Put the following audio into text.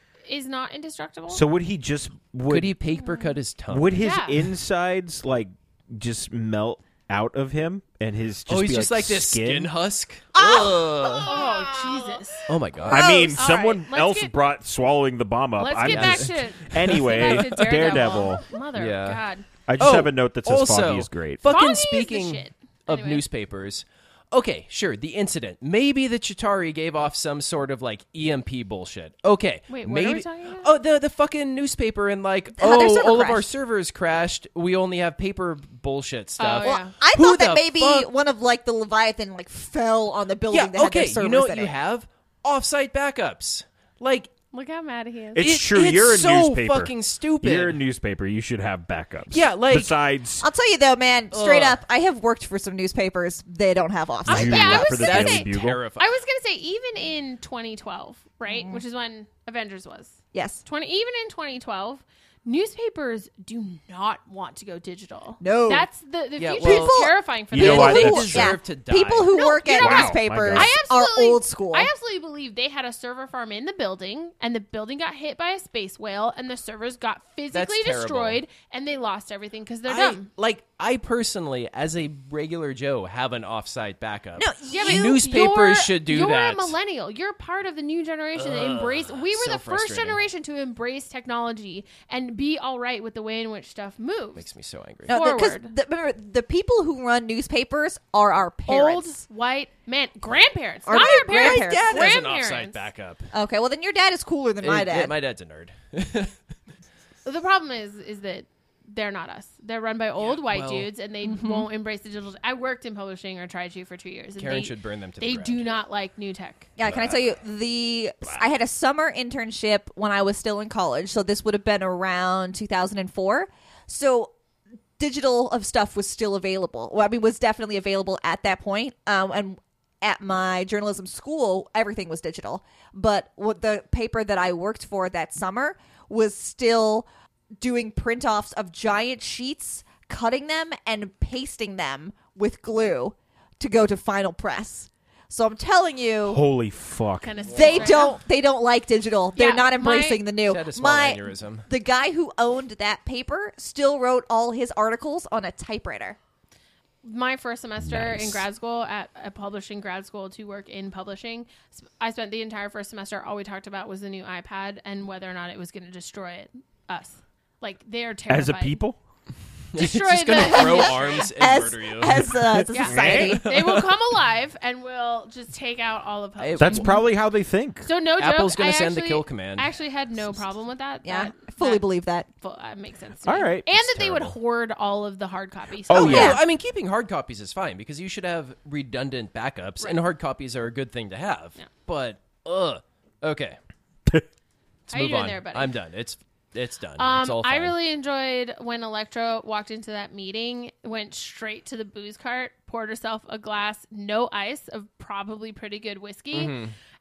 is not indestructible? so would he just would Could he paper cut his tongue? would his Yeah. insides like just melt out of him and his just oh, he's be, just like, this skin, husk. Ugh. oh Jesus! Oh my god. I mean, All someone right, let's else get- brought swallowing the bomb up. Let's I'm get back just, to let's anyway. get back to Daredevil. Mother Yeah. of God. I just Oh, have a note that says also, Foggy is great. Fucking Foggy is the speaking shit. of Anyway. newspapers. Okay, sure, the incident. Maybe the Chitari gave off some sort of like EMP bullshit. Okay. Wait, what are maybe we talking about? Oh, the the fucking newspaper and like, How their oh, server all of crashed. our servers crashed. We only have paper bullshit stuff. Oh, yeah. Well, I Who thought the that maybe fuck- one of like the Leviathan like fell on the building Yeah, that had okay. their servers You know what in you it. have? Offsite backups. Like Look how mad he is. It's it- true. it's you're a so newspaper. fucking stupid. You're a newspaper. You should have backups. Yeah, like- besides, I'll tell you though, man, straight Ugh. up, I have worked for some newspapers. They don't have offsite. I- you yeah, I was work for the gonna Daily say- Bugle. terrifying. I was gonna say even in 2012, right, which is when Avengers was Yes. 20 even in 2012. Newspapers do not want to go digital. No. that's the, the Yeah, future well- is terrifying for You know them. People what? who- They deserve to die. People who No, work you at know what? newspapers Wow, my are old school. I absolutely believe they had a server farm in the building, and the building got hit by a space whale, and the servers got physically terrible. destroyed, and they lost everything because they're I, dumb. like I personally, as a regular Joe, have an offside backup. No, Yeah, but you- you're- newspapers should do you're that. a millennial. You're part of the new generation that embrace. We were so the first frustrating. generation to embrace technology and be all right with the way in which stuff moves. Makes me so angry. No, because forward. the, remember, the people who run newspapers are our Old parents. white man, grandparents, Our not our parents. grandparents. My dad That's an grandparents. offside backup. Okay, well then your dad is cooler than my It- dad. it- my dad's a nerd. The problem is, is that they're not us. They're run by old white well- mm-hmm. dudes, and they won't embrace the digital. I worked in publishing or tried to for two years. And Karen they, should burn them to the They ground. do not like new tech. Yeah, can I tell you the I had a summer internship when I was still in college, so this would have been around 2004. So digital of stuff was still available. Well, I mean, was definitely available at that point. Um, and at my journalism school, everything was digital. But what the paper that I worked for that summer was still doing print offs of giant sheets, cutting them and pasting them with glue to go to final press. So I'm telling you, Holy fuck. kind of they don't they don't like digital. They're Yeah, not my- embracing the new. She had a small aneurysm. the guy who owned that paper still wrote all his articles on a typewriter. my first semester in Nice. grad school at a publishing grad school to work in publishing sp- i spent the entire first semester all we talked about was the new ipad and whether or not it was going to destroy it, us like they're terrified As a people? It's Destroy just gonna the- grow arms and As, murder you. as, uh, as a Yeah. society. they will come alive and will just take out all of publishing That's probably how they think. so no Apple's joke, gonna I send the actually- kill command. I actually had no problem with that. Yeah, that, I fully that believe that. full, uh, makes sense. To me. All right. and It's that they would terrible. hoard all of the hard copies. Oh, Oh, yeah. I mean, keeping hard copies is fine because you should have redundant backups, and hard copies are a good thing to have. But ugh, okay, let's How you move doing on. there, buddy? I'm done. It's it's done. it's all Um, fine. I Uh, really enjoyed when Electra walked into that meeting, went straight to the booze cart, poured herself a glass, no ice, of probably pretty good whiskey. Mm-hmm.